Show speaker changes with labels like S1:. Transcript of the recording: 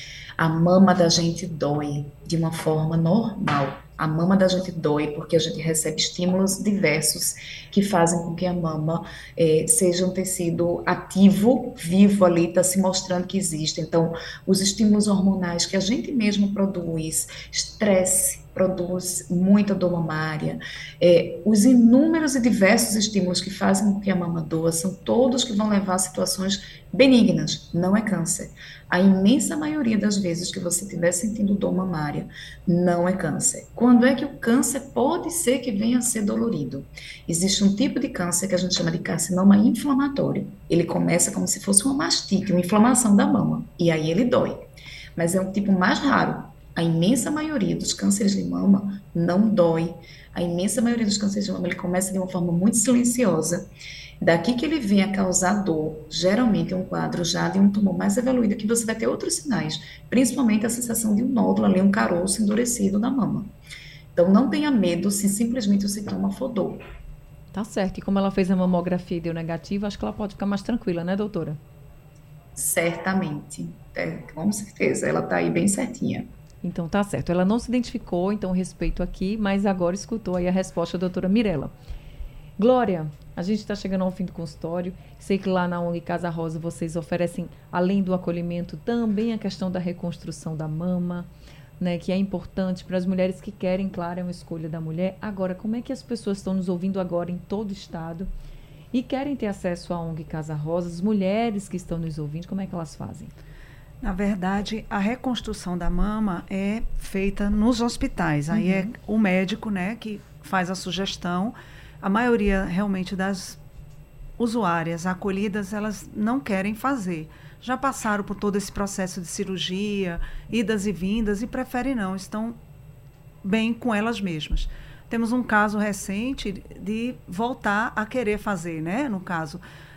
S1: A mama da gente dói de uma forma normal. A mama da gente dói porque a gente recebe estímulos diversos que fazem com que a mama é, seja um tecido ativo, vivo ali, está se mostrando que existe. Então, os estímulos hormonais que a gente mesmo produz, estresse, produz muita dor. É, os inúmeros e diversos estímulos que fazem com que a mama doa são todos que vão levar a situações benignas, não é câncer. A imensa maioria das vezes que você estiver sentindo dor mamária, não é câncer. Quando é que o câncer pode ser que venha a ser dolorido? Existe um tipo de câncer que a gente chama de carcinoma inflamatório. Ele começa como se fosse uma mastite, uma inflamação da mama, e aí ele dói. Mas é um tipo mais raro, a imensa maioria dos cânceres de mama não dói. A imensa maioria dos cânceres de mama ele começa de uma forma muito silenciosa. Daqui que ele vem a causar dor, geralmente é um quadro já de um tumor mais evoluído, que você vai ter outros sinais, principalmente a sensação de um nódulo ali, um caroço endurecido na mama. Então, não tenha medo se simplesmente o sintoma for dor.
S2: Tá certo. E como ela fez a mamografia e deu negativo, acho que ela pode ficar mais tranquila, né, doutora?
S1: Certamente. É, com certeza. Ela tá aí bem certinha.
S2: Então tá certo. Ela não se identificou, então respeito aqui, mas agora escutou aí a resposta da doutora Mirella. Glória, a gente está chegando ao fim do consultório. Sei que lá na ONG Casa Rosa vocês oferecem, além do acolhimento, também a questão da reconstrução da mama, né, que é importante para as mulheres que querem, claro, é uma escolha da mulher. Agora, como é que as pessoas estão nos ouvindo agora em todo o estado e querem ter acesso à ONG Casa Rosa? As mulheres que estão nos ouvindo, como é que elas fazem?
S3: Na verdade, a reconstrução da mama é feita nos hospitais. Aí é uhum. é o médico, né, que faz a sugestão. A maioria realmente das usuárias acolhidas, elas não querem fazer. Já passaram por todo esse processo de cirurgia, idas e vindas e preferem não, estão bem com elas mesmas. Temos um caso recente de voltar a querer fazer, né? No caso,